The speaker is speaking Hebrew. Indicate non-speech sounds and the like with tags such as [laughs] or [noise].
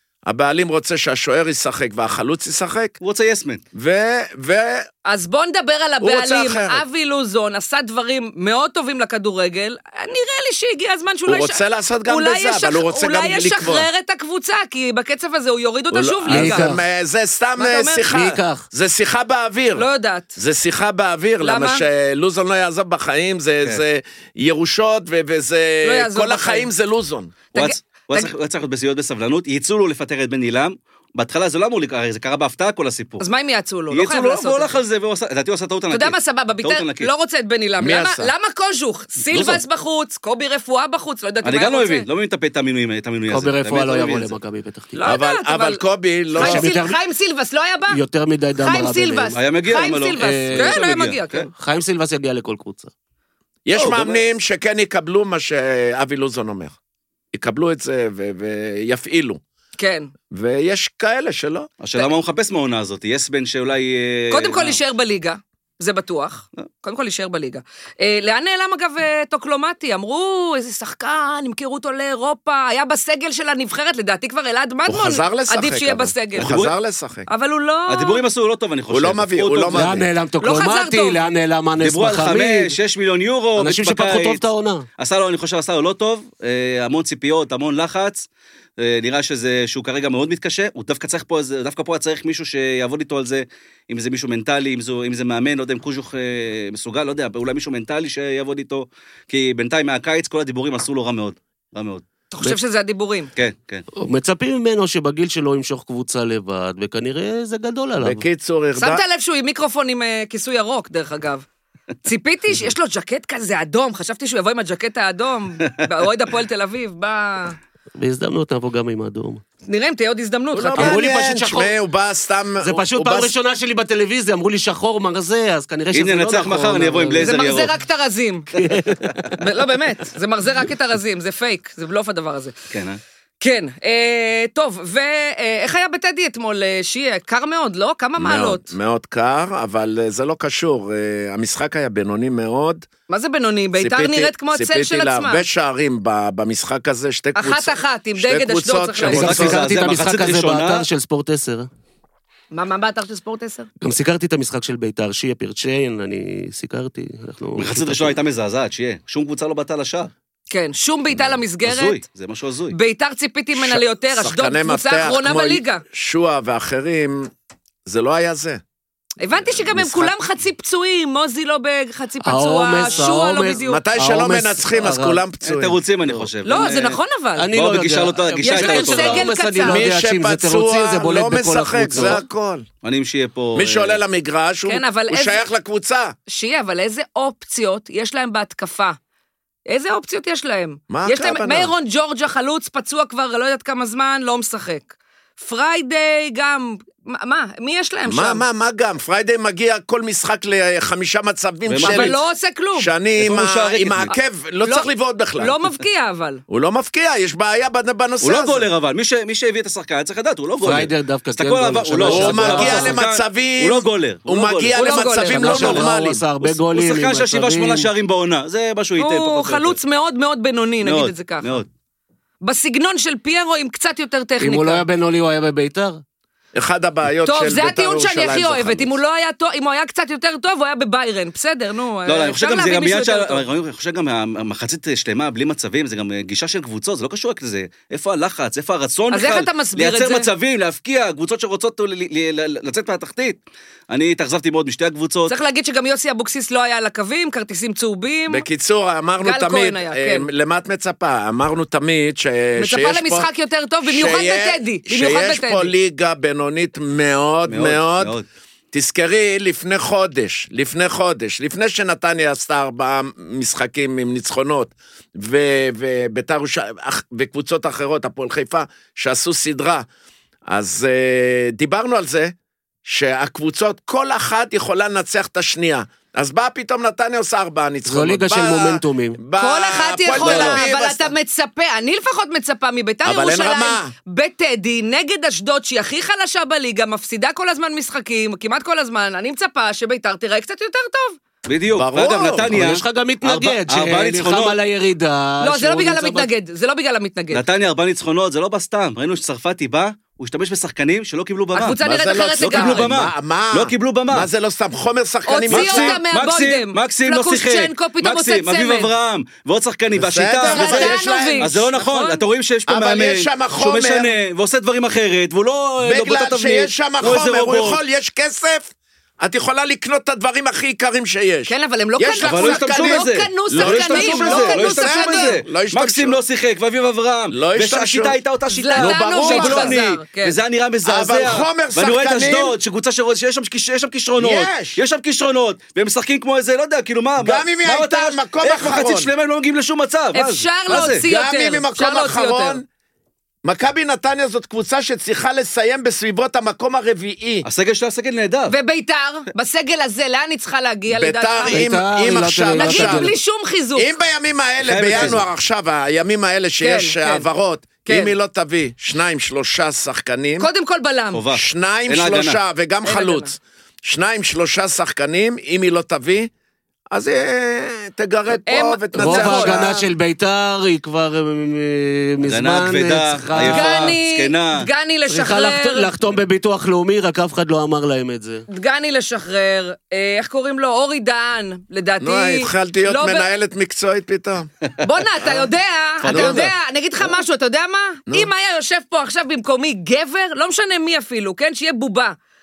הבעלים רוצה שהשוער ישחק והחלוץ ישחק, הוא רוצה יסמן. ו- ו- אז בואו נדבר על הוא רוצה הבעלים. אחרת. אבי לוזון עשה דברים מאוד טובים לכדורגל, נראה לי שהגיע הזמן הוא שאולי... ש- רוצה לעשות גם אולי בזה, אבל הוא רוצה גם אולי לקבוע. ישחרר את הקבוצה, כי בקצב הזה הוא יוריד אותה הוא לא- שוב אז ליגה. ייקח. הם, אה, זה סתם מה אתה אה, אומר? שיחה. מי ייקח? זה שיחה באוויר. לא יודעת. זה שיחה באוויר, למה? למה שלוזון לא יעזוב בחיים, זה, כן. זה ירושות ו- וזה... לא יעזוב כל החיים בחיים. זה לוזון. הוא היה תגיד- צ- הוא היה צריך- הוא היה צריך להיות בסיוט בסבלנות, ייצאו לו לפטר את בן אילם. בהתחלה זה לא אמור לקרות, הרי זה קרה בהפתעה כל הסיפור. אז מה אם יעצו לו? לא ייצאו חייב לו, והוא לעשות את הלך זה. על זה, והוא עשה- לדעתי הוא עשה טעות אתה ענקית. יודע מה סבבה, טעות ביטל, ענקית. לא רוצה את בן אילם. מי למה- עשה? למה קוז'וך? סילבס לוזון. בחוץ, קובי רפואה בחוץ, לא יודעת מה אני היה גם לא רוצה. מבין, לא מבין את הפ- את המינוי את המינוי הזה. קובי רפואה באמת לא מבין יבוא את זה. למכבי פתח לא תקווה. אבל, יודעת, אבל- אבל קובי לא... חיים עכשיו, סיל- יותר- חיים סילבס לא היה בא? יותר מדי דם חיים רע סילבס. ביניהם. היה מגיע, חיים למה לא? סילבס. אה, כן, היה היה מגיע, מגיע, כן. כן. חיים סילבס יגיע לכל קבוצה. יש לא, מאמנים שכן יקבלו מה שאבי לוזון אומר. יקבלו את זה ו- ויפעילו. כן. ויש כאלה שלא. השאלה מה הוא מחפש מהעונה הזאת, יסבן שאולי... אה, קודם כל מה? להישאר בליגה, זה בטוח. אה. קודם כל להישאר בליגה. אה, לאן נעלם אגב אה, טוקלומטי? אמרו, איזה שחקן, ימכרו אותו לאירופה, היה בסגל של הנבחרת, לדעתי כבר אלעד מדמון. הוא חזר לשחק. עדיף שיהיה אבל. בסגל. הוא חזר לשחק. אבל הוא לא... הדיבורים עשו הוא לא טוב, אני חושב. לא מביא, הפכו הוא אותו- לא מביא. לאן נעלם חזר טוב. טוקלומטי, לאן נעלם אנס דיברו על מחמיד. חמש, שש מיליון יורו, אנשים בקיץ. שפתחו טוב את העונה. עשה לו, אני חושב, עשה לו לא טוב, אה, המון ציפיות, המון לחץ. אה, נראה שזה, שהוא כרגע מאוד מתקשה, הוא דווקא צריך פה, איזה- דווקא פה היה צריך מישהו שיעבוד איתו על זה, אם זה מישהו מנטלי, אם, זו, אם זה מאמן, לא יודע אם קוז'וך אה, מסוגל, לא יודע, אולי מישהו מנטלי שיעבוד איתו, כי בינתיים מהקיץ כל הדיבורים עשו לו רע מאוד, רע מאוד. אתה חושב שזה הדיבורים. כן, כן. מצפים ממנו שבגיל שלו ימשוך קבוצה לבד, וכנראה זה גדול עליו. בקיצור, ירדה... שמת לב שהוא עם מיקרופון עם אה, כיסוי ירוק, דרך אגב. ציפיתי שיש לו ג'קט כזה אדום, חשבתי שהוא יבוא עם הג'קט [laughs] האדום, באוהד הפועל תל אביב, בא... בהזדמנות נבוא גם עם אדום. נראה אם תהיה עוד הזדמנות, הוא לא חכה. אמרו לי מעניין, פשוט שחור. שמע, הוא בא סתם... זה הוא- פשוט הוא פעם בא- ראשונה שלי בטלוויזיה, אמרו לי שחור מרזה, אז כנראה הנה, שזה לא נכון. נצח מחר, אני אבוא עם אבל- בלייזר. זה ירוק. מרזה רק את הרזים. כן. ב- לא, באמת, זה מרזה רק את הרזים, זה פייק, זה בלוף הדבר הזה. כן, אה? כן, אה, טוב, ואיך היה בטדי אתמול, אה, שיהיה? קר מאוד, לא? כמה מעלות? מאוד, מאוד קר, אבל אה, זה לא קשור. אה, המשחק היה בינוני מאוד. מה זה בינוני? ביתר ציפיתי- נראית כמו הצל של ציפיתי עצמה. להרבה שערים ב- במשחק הזה, שתי אחת קבוצות. אחת, עם שתי דגל אשדוד קבוצות צריך אני גם המשחק שרוצות- הזה, סיקרתי את המשחק מחצית הזה ראשונה. באתר של ספורט 10. מה, מה באתר של ספורט 10? גם סיקרתי את המשחק של ביתר, שיהיה פרצ'יין, אני סיקרתי. אנחנו- מחצית ראשונה הייתה מזעזעת, שיהיה. שום קבוצה לא בעטה לשער. כן, שום בעיטה הזוי, למסגרת. זה משהו הזוי. ביתר ציפיתי ממנה ליותר, אשדוד שחקני קבוצה מפתח אחרונה כמו בליגה. שועה ואחרים, זה לא היה זה. הבנתי שגם הם משחק- כולם חצי פצועים, מוזי לא בחצי פצוע, העומס, שועה לא העומס. בדיוק. מתי שלא העומס מנצחים, אז הרב. כולם פצועים. תירוצים, אני חושב. לא, הם, זה אה, נכון אבל. אני בוא, לא יודע. בגישה לא טובה, הגישה יש הייתה כאן לא טובה. סגל העומס, קצר. אני לא מי מי יודע שפצוע שפצוע לא משחק, זה הקבוצות. הכל. מעניין שיהיה פה... מי אה, שעולה למגרש, הוא כן, אבל הוא איזה- שייך לקבוצה. שיהיה, אבל איזה אופציות יש להם בהתקפה? איזה אופציות יש להם? מה יש להם הכוונה? מיירון ג'ורג'ה חלוץ, פצוע כבר לא יודעת כמה זמן, לא משחק. פריידיי גם, מה, מה, מי יש להם מה, שם? מה, מה גם? פריידי מגיע כל משחק לחמישה מצבים ומה- אבל שלי. לא עושה כלום. שאני עם איפה הוא ה- שער עם ריקני? העקב, לא צריך לבעוט בכלל. לא מבקיע אבל. הוא לא מפקיע, יש בעיה בנ- בנושא הוא הזה. לא גולר אבל, מי ש- מי שהביא את השחקן צריך לדעת, הוא לא גולר. פריידר דווקא תסתכל כן גולר, עליו, שנה לא, הוא שעברה. תסתכל עליו, מגיע השחקן- למצבים, הוא לא גולר. הוא מגיע הוא לא גולר. למצבים שנה לא שעברה נורמליים. הוא עשה הרבה הוא- גולים. הוא שחקן של שבעה מצבים. שמונה שערים בעונה, זה מה שהוא ייתן פחות או הוא יותר. חלוץ מאוד מאוד בינוני, נגיד מאוד, את זה ככה. מאוד. בסגנון של פיירו עם קצת יותר אם הוא לא טכניקה. היה בינוני, הוא היה בביתר? אחד הבעיות של בית"ר טוב, זה ירושלים. הטיעון שאני הכי זה אוהבת. חלוץ. אם הוא לא היה טוב, אם הוא היה קצת יותר טוב, הוא היה בביירן. בסדר, נו. אה, לא, לא, אני אפשר חושב גם זה להביא גם מישהו מיד של... יותר טוב. אבל אני חושב גם המחצית שלמה, בלי מצבים, זה גם אה, גישה של קבוצות, זה לא קשור רק לזה. איפה הלחץ, איפה הרצון אז בכלל? איך אתה מסביר את זה? לייצר מצבים, להבקיע, קבוצות שרוצות ל- ל- ל- לצאת מהתחתית. אני התאכזבתי מאוד משתי הקבוצות. צריך להגיד שגם יוסי אבוקסיס לא היה על הקווים, כרטיסים צהובים. בקיצור, אמרנו לא- גל תמיד, כהן היה, אה, כן. למה את מצפה? אמרנו תמיד ש- שיש פה... מצפה למשחק יותר טוב, במיוחד שיה- בטדי. במיוחד שיש פה בטדי. ליגה בינונית מאוד מאוד. מאוד. תזכרי, לפני חודש, לפני חודש, לפני שנתניה עשתה ארבעה משחקים עם ניצחונות, ו- וביתר ירושלים, אח- וקבוצות אחרות, הפועל חיפה, שעשו סדרה, אז אה, דיברנו על זה, שהקבוצות, כל אחת יכולה לנצח את השנייה. אז באה פתאום נתניה עושה ארבעה ניצחונות. ליגה של באה- מומנטומים. באה כל אחת הפועל תל יכולה, אביב אבל עשתה- אתה מצפה, אני לפחות מצפה מביתר אבל אין ירושלים, רמה. בטדי, נגד אשדוד, שהיא הכי חלשה בליגה, מפסידה כל הזמן משחקים, כמעט כל הזמן, אני מצפה שביתר תיראה קצת יותר טוב. בדיוק. ברור. ואגב, אבל נתניה... יש לך גם מתנגד, ארבע- ארבעה שנלחם ניצחונות. על הירידה. לא, זה לא שהוא בגלל אה, נמצא ב- המתנגד, זה לא בגלל המתנגד. נתניה ארבע ניצחונות, זה לא בא סתם. ראינו שצרפתי בא, הוא השתמש בשחקנים שלא קיבלו במה. הקבוצה מה נראית זה לא- אחרת לא קיבלו לגמרי. במה. מה- מה? לא קיבלו במה. מה זה לא סתם חומר שחקנים? הוציאו מקסים? אותם מהבולדם. מקסים לא שיחק, פלקושצ'נקו פתאום עושה מקסים, צמד. אביב אברהם, ועוד שחקנים, בסדר, והשיטה, אבל וזה, יש להם- זלטנוביץ', אז זה לא נכון, נכון? אתה רואים שיש פה אבל מאמן, יש שם שהוא חומר. משנה, ועושה דברים אחרת, והוא לא לא בוטה בגלל תבנית, שיש שם הוא איזה חומר, הוא רובוט. יכול, יש כסף, את יכולה לקנות את הדברים הכי יקרים שיש. כן, אבל הם לא יש קנו. לך אבל לא השתמשו שחקנים. לא בזה. קנו לא שחקנים, השתמשו לא בזה, קנו לא השתמשו שחקנים. בזה. לא השתמשו. מקסים לא שיחק, ואביב אברהם. לא השתמשו. והשיטה הייתה אותה שיטה. זלטנוביץ' נו, ברור. שבלוני, חזר, לא, כן. וזה היה נראה מזעזע. אבל חומר ואני רואה את שחקנים- אשדוד, שקבוצה שרוצה- שיש שם כיש- יש שם כישרונות. יש. יש שם כישרונות, והם משחקים כמו איזה, לא יודע, כאילו מה... גם מה- אם היא מה הייתה המטרה- מקום איך מחצית אחרון. שלמה הם לא מגיעים לשום מצב? מה זה? אפשר מה זה? להוציא גם יותר, אם היא אפשר מקום להוציא יותר. אחרון, מכבי נתניה זאת קבוצה שצריכה לסיים בסביבות המקום הרביעי. הסגל שלה סגל נהדר. וביתר, בסגל הזה, לאן היא צריכה להגיע לדעתך? ביתר, אם- ביתר, אם לא עכשיו, תלוי, לא נגיד עכשיו, תלוי. בלי שום חיזוק. אם בימים האלה, חייבת בינואר לזה. עכשיו, הימים האלה שיש כן. העברות, כן. אם היא לא תביא שניים, שלושה שחקנים, קודם כל בלם. חובה. שניים, אין לה הגנה. שלושה, וגם אין חלוץ. שניים, שלושה שחקנים, אם היא לא תביא, אז אה, תגרד הם- פה ותנצח. רוב נכון. ההגנה שם. של ביתר היא כבר אה, אה, הגנה מזמן כבדה, אה, צריכה... עייפה. דגני, זקנה. דגני צריכה לחת- כן, לשחרר, לחתום בביטוח לאומי, רק אף אחד לא אמר להם את זה. דגני לשחרר, אה, איך קוראים לו? אורי דהן, לדעתי. נו, התחלתי להיות לא ב- מנהלת מקצועית פתאום. בואנה, אתה יודע, אתה לא יודע, אני אגיד לך משהו, אתה יודע מה? אם היה יושב פה עכשיו במקומי גבר, לא משנה מי אפילו, כן? שיהיה בובה.